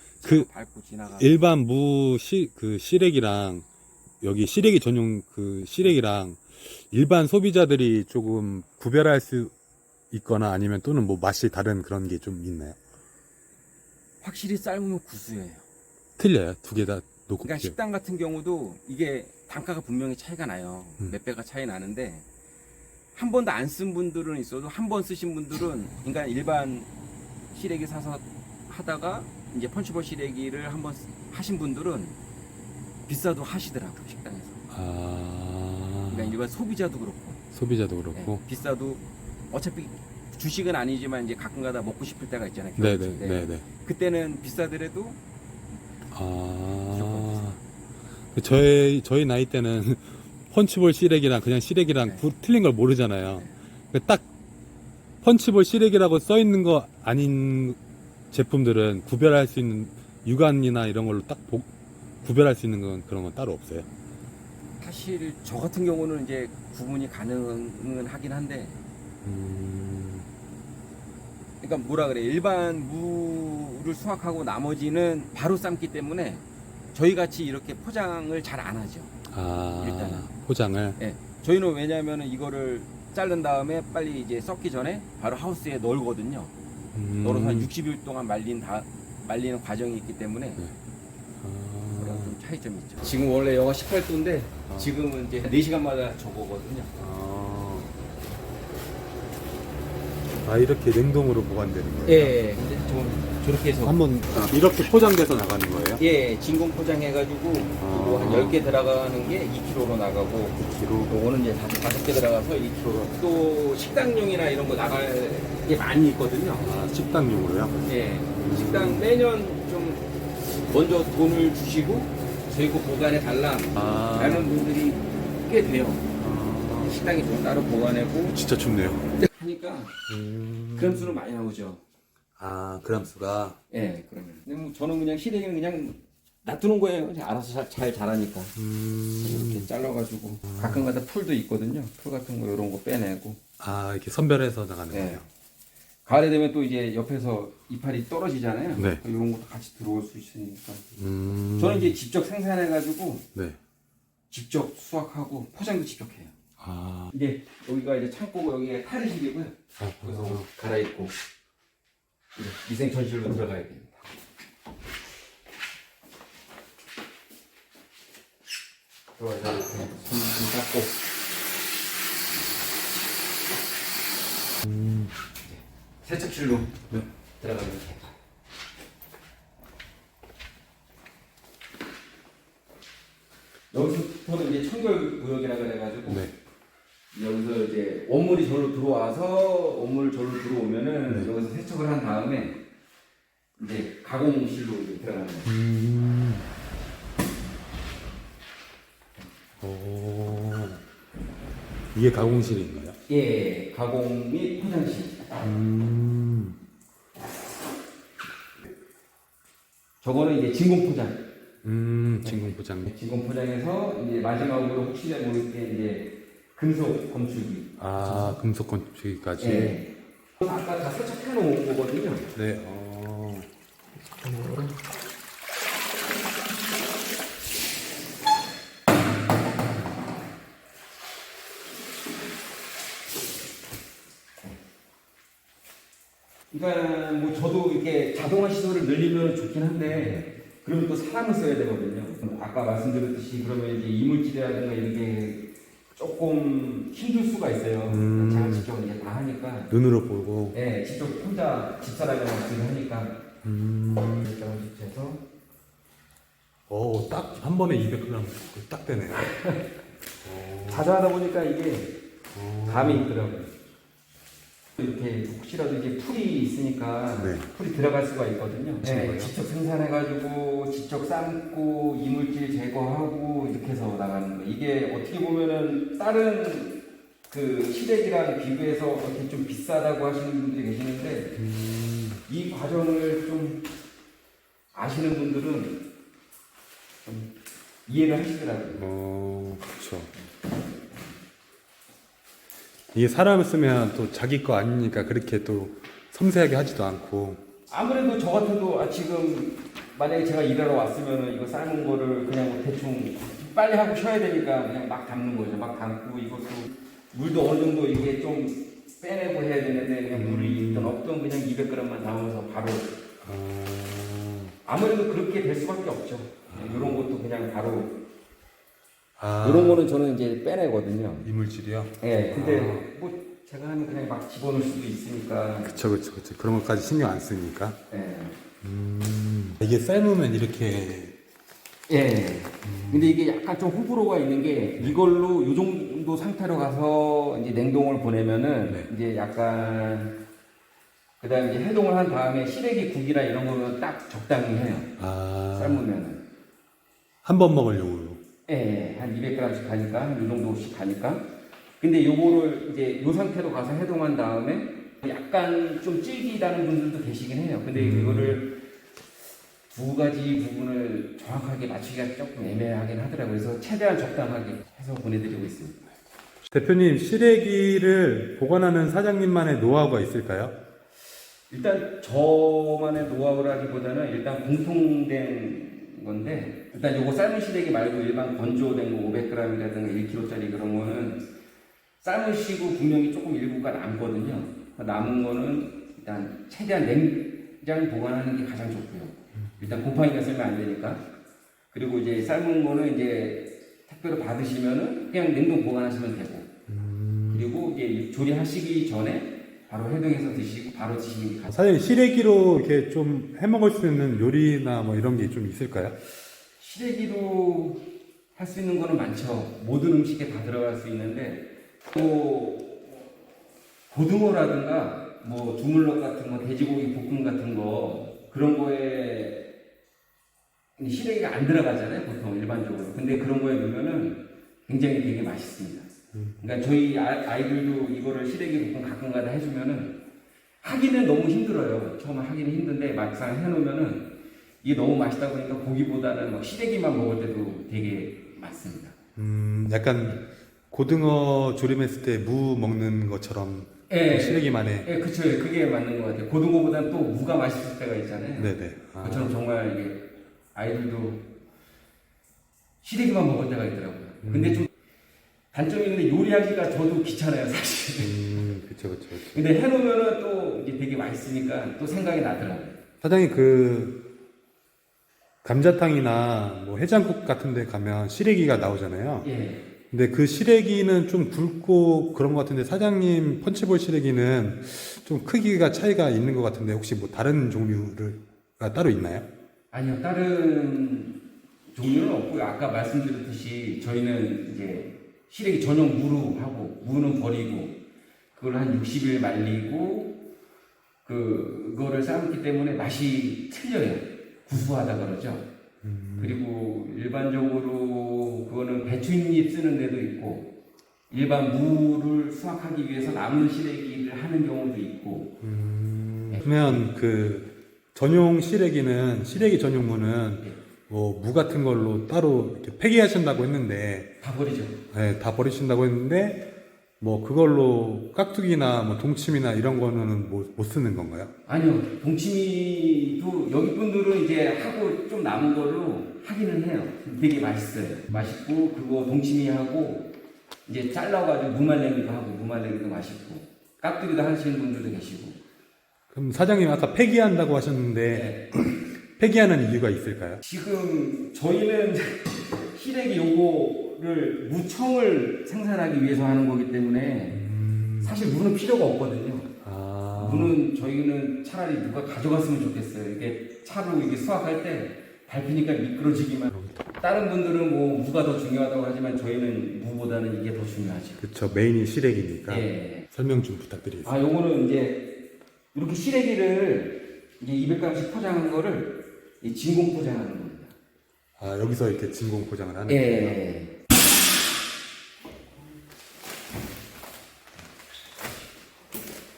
그 밟고 지나가. 일반 무 시, 그 시래기랑, 여기 시래기 전용 그 시래기랑 일반 소비자들이 조금 구별할 수 있거나 아니면 또는 뭐 맛이 다른 그런 게 좀 있나요? 확실히 삶으면 구수해요. 틀려요. 두 개다 놓고. 그러니까. 식당 같은 경우도 이게 단가가 분명히 차이가 나요. 음. 몇 배가 차이 나는데 한 번도 안 쓴 분들은 있어도 한 번 쓰신 분들은 그러니까 일반 시래기 사서 하다가 이제 펀치볼 시래기를 한 번 하신 분들은 비싸도 하시더라고 식당에서. 아, 그러니까 일반 소비자도 그렇고 소비자도 예, 그렇고. 비싸도 어차피 주식은 아니지만 이제 가끔가다 먹고 싶을 때가 있잖아요. 네네. 네네. 그때는 비싸더라도 아, 그 저희, 저희 나이 때는 펀치볼 시래기랑 그냥 시래기랑 네. 구- 틀린 걸 모르잖아요. 그딱 펀치볼 시래기라고 써 있는 거 아닌 제품들은 구별할 수 있는 육안이나 이런 걸로 딱 보- 구별할 수 있는 건 그런 건 따로 없어요. 사실 저 같은 경우는 이제 구분이 가능은 하긴 한데 음, 그러니까 뭐라 그래 일반 무를 수확하고 나머지는 바로 삶기 때문에 저희 같이 이렇게 포장을 잘 안 하죠. 아, 일단은. 포장을. 예. 저희는 왜냐하면 이거를 자른 다음에 빨리 이제 썩기 전에 바로 하우스에 넣거든요. 음, 넣어서 한 60일 동안 말린 다 말리는 과정이 있기 때문에 아, 그런 좀 차이점이 있죠. 지금 원래 영하 18도인데 지금은 이제 4시간마다 저거거든요. 아. 아 이렇게 냉동으로 보관되는 거예요? 예, 근데 좀 저렇게 해서 한번 이렇게 포장돼서 나가는 거예요? 예, 진공 포장해가지고 이거 한 아. 10개 들어가는 게 2kg로 나가고 2kg. 요거는 이제 다섯 다섯 개 들어가서 2kg. 또 식당용이나 이런 거 나갈 게 많이 있거든요. 아 식당용으로요? 예, 식당 매년 좀 먼저 돈을 주시고 저희 거 보관해 달라 아, 라는 분들이 꽤 돼요. 아, 식당이 좀 따로 보관하고 진짜 춥네요. 하니까 음. 그런 수는 많이 나오죠. 아 그람 수가. 예, 그러면. 근데 뭐 저는 그냥 시래기는 그냥 놔두는 거예요. 그냥 알아서 잘, 잘 자라니까. 음. 이렇게 잘라가지고 가끔가다 풀도 있거든요. 풀 같은 거 이런 거 빼내고. 아 이렇게 선별해서 나가는 네. 거예요. 가을에 되면 또 이제 옆에서 이파리 떨어지잖아요. 네. 이런 것도 같이 들어올 수 있으니까. 음. 저는 이제 직접 생산해가지고 네. 직접 수확하고 포장도 직접 해요. 아. 이제 여기가 이제 창고고 여기가 탈의실이고요. 아, 그래서 옷 갈아입고 이제 위생천실로 들어가야 됩니다. 들어가서 손 닦고 세척실로 네. 들어가면 돼. 여기서부터는 이제 청결 구역이라 그래가지고 네. 여기서 이제 원물이 절로 들어와서 원물 절로 들어오면은 네. 여기서 세척을 한 다음에 이제 가공실로 이제 들어가는 거예요. 음. 오. 이게 가공실인가요? 예, 가공 및 포장실. 음. 저거는 이제 진공 포장. 음. 진공 포장님. 진공 포장해서 이제 마지막으로 혹시나 모르게 이제 금속 검출기. 아 금속 건축기까지. 예. 아까 다 세척해 놓은 거거든요. 네. 어. 늘리면 좋긴 한데 그러면 또 사람을 써야 되거든요. 아까 말씀드렸듯이 그러면 이제 이물질이라든가 이런 게 조금 힘들 수가 있어요. 음. 제가 직접 이제 다 하니까. 눈으로 보고. 네, 직접 혼자 집사람이랑 같이 하니까 음. 일단 해서 오, 딱 한 번에 200g 딱 되네요. 자주 하다 보니까 이게 오. 감이 있더라고요. 이렇게 혹시라도 이제 풀이 있으니까 네. 풀이 들어갈 수가 있거든요. 네, 네, 직접 생산해가지고 직접 삶고 이물질 제거하고 이렇게 해서 나가는 거예요. 이게 어떻게 보면은 다른 그 시댁이랑 비교해서 이렇게 좀 비싸다고 하시는 분들이 계시는데 음. 이 과정을 좀 아시는 분들은 좀 이해를 하시더라고요. 어, 그렇죠. 이게 사람을 쓰면 또 자기 거 아니니까 그렇게 또 섬세하게 하지도 않고. 아무래도 저 같아도 아, 지금 만약에 제가 일하러 왔으면 이거 삶은 거를 그냥 뭐 대충 빨리 하고 쉬어야 되니까 그냥 막 담는 거죠. 막 담고 이것도 물도 어느 정도 이게 좀 빼내고 해야 되는데 그냥 물이 있든 없든 그냥 200g만 나오면서 바로 어, 아무래도 그렇게 될 수밖에 없죠. 이런 것도 그냥 바로 아, 이런 거는 저는 이제 빼내거든요. 이물질이요? 예, 근데 아. 뭐 제가 하면 그냥 막 집어넣을 수도 있으니까. 그쵸, 그쵸, 그쵸. 그런 것까지 신경 안 쓰니까. 예. 음. 이게 삶으면 이렇게. 예. 근데 이게 약간 좀 호불호가 있는 게 이걸로 이 정도 상태로 가서 이제 냉동을 보내면은 네. 이제 약간 그다음에 이제 해동을 한 다음에 시래기 국이나 이런 거는 딱 적당히 해요. 아, 삶으면은. 한 번 먹으려고요. 예, 한 200g씩 가니까 한이 정도씩 가니까. 근데 요거를 이제 요 상태로 가서 해동한 다음에 약간 좀 질기다는 분들도 계시긴 해요. 근데 음. 이거를 두 가지 부분을 정확하게 맞추기가 조금 애매하긴 하더라고요. 그래서 최대한 적당하게 해서 보내드리고 있습니다. 대표님, 시래기를 보관하는 사장님만의 노하우가 있을까요? 일단 저만의 노하우라기보다는 일단 공통된 건데 일단 요거 삶은 시래기 말고 일반 건조된 거 500g이라든가 1kg짜리 그런 거는 삶으시고 분명히 조금 일부가 남거든요. 남은 거는 일단 최대한 냉장 보관하는 게 가장 좋고요. 일단 곰팡이가 쓰면 안 되니까. 그리고 이제 삶은 거는 이제 택배로 받으시면은 그냥 냉동 보관하시면 되고. 그리고 이제 조리하시기 전에 바로 해동해서 드시고 바로 드시는 게 가장 사장님 시래기로 이렇게 좀 해먹을 수 있는 요리나 뭐 이런 게 좀 있을까요? 시래기로 할 수 있는 거는 많죠. 모든 음식에 다 들어갈 수 있는데 뭐 고등어라든가 뭐 주물럭 같은 거, 돼지고기 볶음 같은 거 그런 거에 시래기가 안 들어가잖아요. 보통 일반적으로. 근데 그런 거에 넣으면은 굉장히 되게 맛있습니다. 그러니까 저희 아- 아이들도 이거를 시래기 볶음 가끔가다 해주면은 하기는 너무 힘들어요. 처음에 하기는 힘든데 막상 해놓으면은 이게 너무 맛있다 보니까 고기보다는 막 시래기만 먹을 때도 되게 많습니다. 음, 약간 고등어 조림했을 때 무 먹는 것처럼 예, 시래기만의 예, 그쵸. 그게 맞는 것 같아요. 고등어보다는 또 무가 맛있을 때가 있잖아요. 네네. 아, 그처럼 정말 이게 아이들도 시래기만 먹을 때가 있더라고요. 근데 좀 단점이 있는데 요리하기가 저도 귀찮아요, 사실. 음, 그쵸 그쵸. 그쵸. 근데 해놓으면은 또 이게 되게 맛있으니까 또 생각이 나더라고요. 사장님 그 감자탕이나 뭐 해장국 같은 데 가면 시래기가 나오잖아요. 예. 근데 그 시래기는 좀 굵고 그런 것 같은데 사장님 펀치볼 시래기는 좀 크기가 차이가 있는 것 같은데 혹시 뭐 다른 종류가 따로 있나요? 아니요, 다른 종류는 없고요. 아까 말씀드렸듯이 저희는 이제 시래기 전용 무로 하고 무는 버리고 그걸 한 60일 말리고 그거를 삶기 때문에 맛이 틀려요. 구수하다 그러죠. 그리고 일반적으로 그거는 배추잎 쓰는 데도 있고 일반 무를 수확하기 위해서 남은 시래기를 하는 경우도 있고. 그러면 그 전용 시래기는 시래기 전용 무는 뭐 무 같은 걸로 따로 이렇게 폐기하신다고 했는데 다 버리죠. 네, 다 버리신다고 했는데 뭐 그걸로 깍두기나 뭐 동치미나 이런 거는 뭐 못 쓰는 건가요? 아니요, 동치미도 여기 분들은 이제 하고 좀 남은 걸로 하기는 해요. 되게 맛있어요. 맛있고 그거 동치미하고 이제 잘라가지고 무말랭이도 하고 무말랭이도 맛있고 깍두기도 하시는 분들도 계시고. 그럼 사장님 아까 폐기한다고 하셨는데 네. 폐기하는 이유가 있을까요? 지금 저희는 시래기 요거를 무청을 생산하기 위해서 하는 거기 때문에 사실 무는 필요가 없거든요. 아, 무는 저희는 차라리 누가 가져갔으면 좋겠어요. 이게 차로 이게 수확할 때 밟히니까 미끄러지기만. 다른 분들은 뭐 무가 더 중요하다고 하지만 저희는 무보다는 이게 더 중요하죠. 그쵸 메인이 시래기니까 예. 설명 좀 부탁드리겠습니다. 아, 요거는 이제 이렇게 시래기를 이제 200g씩 포장한 거를 이 진공 포장하는 겁니다. 아 여기서 이렇게 진공 포장을 하는 거예요? 예.